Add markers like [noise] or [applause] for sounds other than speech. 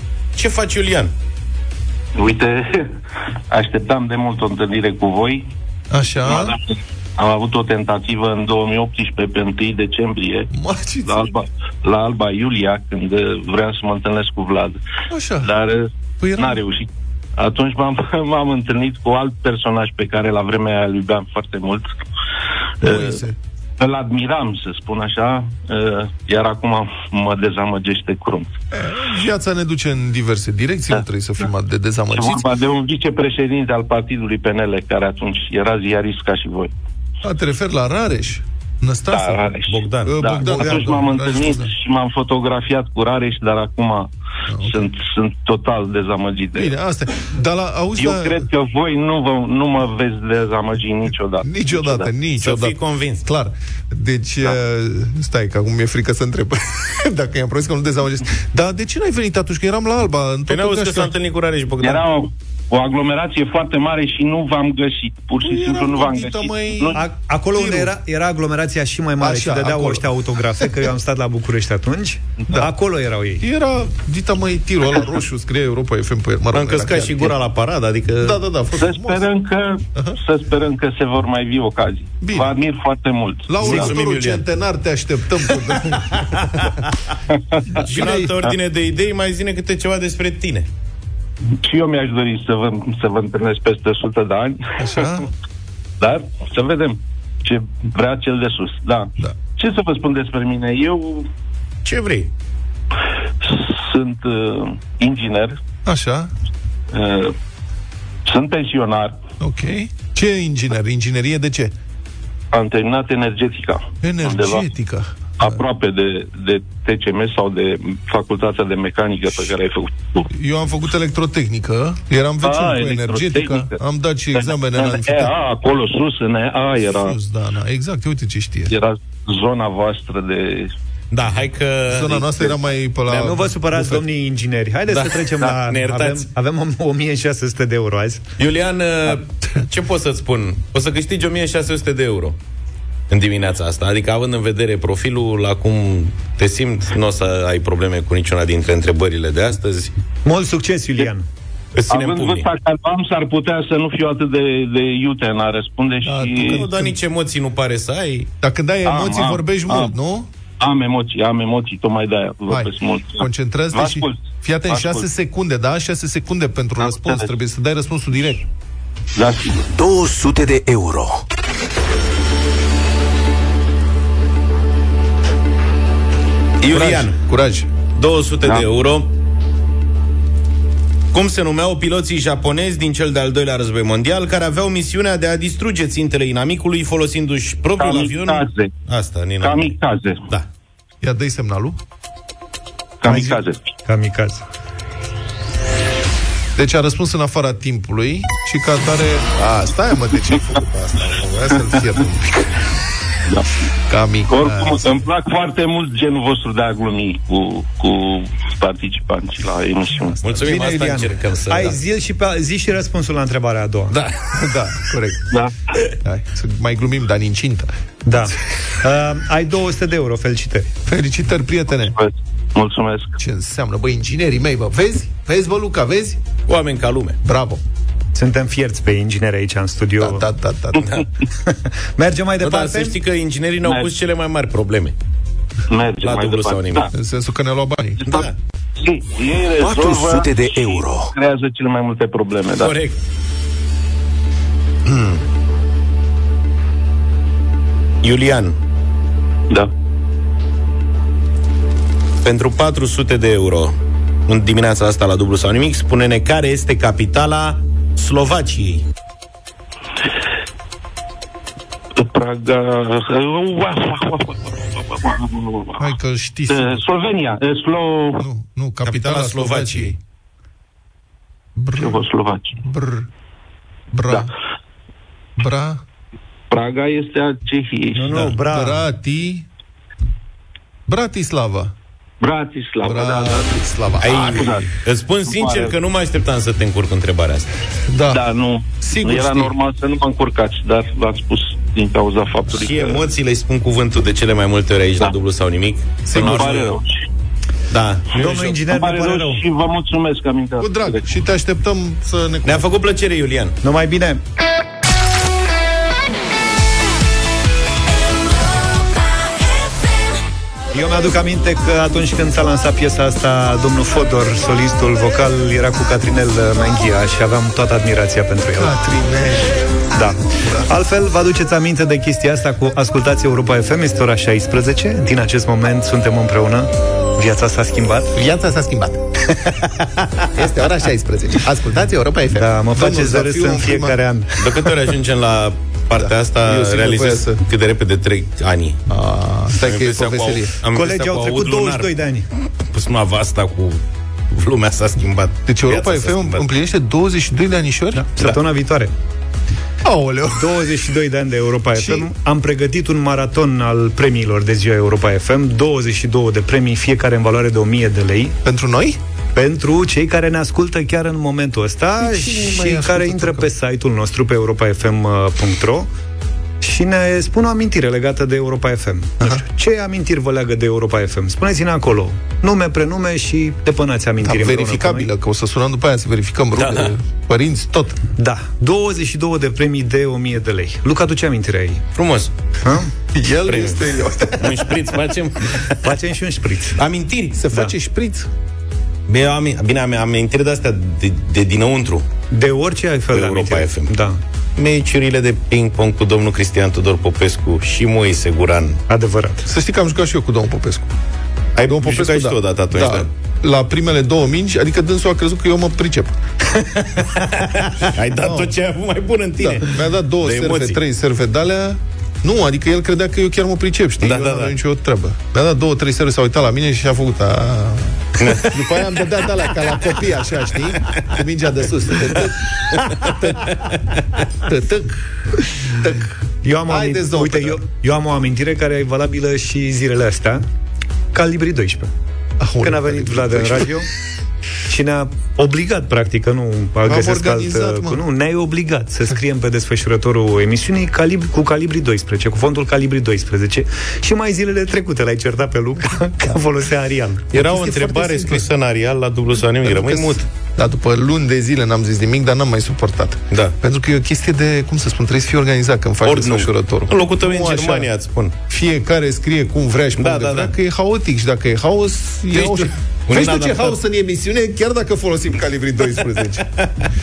Ce faci, Iulian? Uite, [laughs] așteptam de mult o întâlnire cu voi. Da, Așa. Am avut o tentativă în 2018, pe 1 decembrie, Mă, ce Da. la Alba, la Alba Iulia, când uh, vreau să mă întâlnesc cu Vlad. Așa. Dar uh, Păi N-a reușit. Atunci m-am, [laughs] m-am întâlnit cu alt personaj pe care la vremea aia îl iubeam foarte mult. Uh, îl admiram, să spun așa, uh, iar acum mă dezamăgește crunt. Viața ne duce în diverse direcții, da. nu trebuie să fim atât de Și dezamăgiți. vorba de un vicepreședinte al partidului PNL, care atunci era ziarist ca și voi. A, te referi la Rareș? Năstase? Da, Rareș. Bogdan. Uh, Da, Bogdan, da, atunci da, m-am Rareș, întâlnit Bogdan. și m-am fotografiat cu Rareș, dar acum sunt, sunt total dezamăgit de Bine, asta e. Dar la, auzi, Eu la... cred că voi nu, vă, nu mă veți dezamăgi niciodată. Niciodată, niciodată. convins. Clar. Deci, da. stai, că acum mi-e frică să întreb. [laughs] Dacă i-am promis că nu dezamăgesc. Dar de ce n-ai venit atunci? Că eram la Alba. În Păi n-auzi că s-a întâlnit cu Rareș Bogdan. Era o, o aglomerație foarte mare și nu v-am găsit. Pur și simplu nu v-am găsit. Nu, A- Acolo unde era, era aglomerația și mai mare Așa, Așa, și dădeau acolo. acolo. ăștia autografe, că eu am stat la București atunci, da. acolo erau ei. Era dita mai tirul ăla roșu, scrie Europa FM pe el. Mă rog, Am căscat era și chiar gura tir. la parada, adică... Da, da, da, a fost să frumos. sperăm, că, să sperăm că se vor mai vi ocazii. Bine. Vă admir foarte mult. La Mulțumim, următorul Iulian. centenar te așteptăm. Cu... Și în altă ordine de idei, mai zine câte ceva despre tine. Și eu mi-aș dori să vă, să vă întâlnesc peste 100 de ani, Așa? [laughs] dar să vedem ce vrea cel de sus. Da. da. Ce să vă spun despre mine? Eu Ce vrei? sunt uh, inginer, Așa, uh, sunt pensionar, ok. Ce inginer? Inginerie de ce? am terminat energetica. Undeva Energetică. aproape de, de TCM sau de facultatea de mecanică pe care ai făcut. Eu am făcut electrotehnică, eram vecin Ah, cu energetică, electrotehnică. am dat și examene în În EA, amfiteatru. acolo sus, în EA era, Sus, da, na, exact, uite ce știe. era zona voastră de... Da, hai că... Zona noastră era mai pe la... Nu vă supărați, bufet. domnii ingineri. Haideți Da, să trecem da, la... ne iertați. avem, avem 1600 de euro azi. Iulian, uh, ce pot să-ți spun? O să câștigi 1600 de euro în dimineața asta. Adică, având în vedere profilul, la cum te simți, nu o să ai probleme cu niciuna dintre întrebările de astăzi. Mult succes, Iulian! Îți ținem Având pumnii. vârsta care am, s-ar putea să nu fiu atât de, de iute în a răspunde și Nu, dar nici emoții nu pare să ai. Dar când ai Am, emoții, am, vorbești am. mult, nu? am emoții, am emoții, tocmai de-aia vorbesc mult. da. Vă Concentrează-te și... ascult. Fii atent, Vă 6 ascult. secunde, da? 6 secunde pentru Am răspuns. înțeles. Trebuie să dai răspunsul direct. Da, sigur. 200 de euro. Iulian, Curaj. 200 Da. de euro. Cum se numeau piloții japonezi din cel de-al doilea război mondial, care aveau misiunea de a distruge țintele inamicului folosindu-și propriul avion? Kamikaze. Asta, Nina. Kamikaze. Da. Ia dai semnalul. Kamikaze. Kamikaze. Deci a răspuns în afara timpului și ca tare... A, stai mă, de ce ai făcut asta? mă? Hai să-l fiert un pic. Da. Da. Camica. Oricum, Da. îmi plac foarte mult genul vostru de a glumi cu, cu participanții la emisiune. Mulțumim, Bine, asta Iulian. încercăm să... da. Ai zi și, pe, zi și răspunsul la întrebarea a doua. Da, da, corect. Da? Hai, să mai glumim, dar în incintă. Da. [laughs] Uh, ai 200 de euro, felicitări. Felicitări, prietene! Vă Mulțumesc. Ce înseamnă, băi, inginerii mei, bă, vezi? Vezi, bă, Luca, vezi? Oameni ca lume. Bravo! Suntem fierți pe ingineri aici în studio. Da, da, da, da, [laughs] da. [laughs] Mergem mai Bă, dar departe. Da, să știi că inginerii ne-au Mai- pus cele mai mari probleme. Mergem La mai dublu departe. sau nimic. Da. În sensul că ne-a luat banii. Da, Ei, ei rezolvă 400 de și euro. creează cele mai multe probleme, da. corect. Iulian, da. pentru 400 de euro în dimineața asta la dublu sau nimic, spune-ne care este capitala Slovaciei. Praga... Hai că știi. Eh, Slovenia, eh, Slo... Nu, nu, capitala Capitala Slovaciei. Slovaciei. Brr, Slovacia. brr, bra, Da. bra, Praga este a Cehiei. Nu, nu, da. bra. brati, Bratislava. Bratislava, da, da. Bratislava. Ai, Acuzat. îți spun sincer pare. că nu mă așteptam să te încurc întrebarea asta. Da. Da, nu. Sigur Era știi. normal să nu mă încurcați, dar l-am spus din cauza faptului Și că... emoțiile îi spun cuvântul de cele mai multe ori aici la Da. dublu sau nimic. Îmi Până la pare urmă- rău. Da. Domnul inginer, Îmi ne pare pare rău. rău și vă mulțumesc Deci- că am intrat. Cu drag. Și te așteptăm să ne... Ne-a făcut plăcere, Iulian. Numai bine. Eu mi-aduc aminte că atunci când s-a lansat piesa asta, domnul Fodor, solistul vocal, era cu Catrinel Menghia și aveam toată admirația pentru el. Catrinel! Da. Altfel, vă aduceți aminte de chestia asta cu Ascultați Europa FM, este ora 16. Din acest moment suntem împreună. Viața s-a schimbat? Viața s-a [laughs] schimbat. este ora 16. Ascultați Europa FM. Da, mă face doresc în fiecare an. De câte ori ajungem la partea da. asta, realizez să... cât de repede trec anii. A, stai că e pe veselie. Am Colegii au trecut 22 de ani. Pus mă vasta cu lumea s-a schimbat. Deci Europa FM împlinește 22 de anișori? Da. Săptămâna viitoare. Aoleu. 22 de ani de Europa și... FM. Am pregătit un maraton al premiilor de ziua Europa FM, 22 de premii, fiecare în valoare de 1000 de lei. Pentru noi? Da, Pentru cei care ne ascultă chiar în momentul ăsta deci, și care intră că... pe site-ul nostru pe europafm.ro și ne spun o amintire legată de Europa FM. Aha. Nu știu, ce amintiri vă leagă de Europa FM? Spuneți-ne acolo. Nume, prenume și depănați amintiri. Da, verificabilă, că o să sunăm după aia să verificăm rude, da, da. părinți, tot. Da. 22 de premii de 1000 de lei. Luca, tu ce amintire ai? Frumos. Ha? El Prim. este eu. un șpriț facem? Facem și un șpriț. Amintiri? Se face da. șpriț? Bine, am, bine, am amintiri de astea de, de dinăuntru. De orice ai fel de Europa amintiri. FM. Da meciurile de ping-pong cu domnul Cristian Tudor Popescu și Moise Guran. Adevărat. Să știi că am jucat și eu cu domnul Popescu. Ai domnul Popescu, jucat da. și tu odată atunci, da. da. La primele două mingi, adică dânsul a crezut că eu mă pricep. Ai dat no. tot ce ai avut mai bun în tine. Da. Mi-a dat două de serve, emoții. trei serve de nu, adică el credea că eu chiar mă pricep, știi? Da, eu da, da. nicio treabă. Mi-a dat două, trei seri, s-a uitat la mine și a făcut... [laughs] A... După aia am dădeat alea ca la copii, așa, știi? Cu mingea de sus. Tătăc. Tătăc. Eu am, Haideți, amint- uite, eu, eu am o amintire care e valabilă și zilele astea. Calibri 12. Ahol, Când a venit Vlad în radio și ne-a obligat, practic, că nu a găsesc altă... Mă. Nu, ne-ai obligat să scriem pe desfășurătorul emisiunii calib- cu calibri 12, cu fondul calibri 12 și mai zilele trecute l-ai certat pe Luca [laughs] că folosea Arial. Era o întrebare scrisă în Arial la dublu sau nimic, rămâi că... mut. Da, după luni de zile n-am zis nimic, dar n-am mai suportat. Da. Pentru că e o chestie de, cum să spun, trebuie să fii organizat când faci Ori desfășurătorul. În locul tău în Germania, îți spun. Fiecare scrie cum vrea și cum da, da, vrea, da. că e haotic și dacă e haos, e haos. Vezi tu ce haos în emisiune, chiar dacă folosim calibrii 12.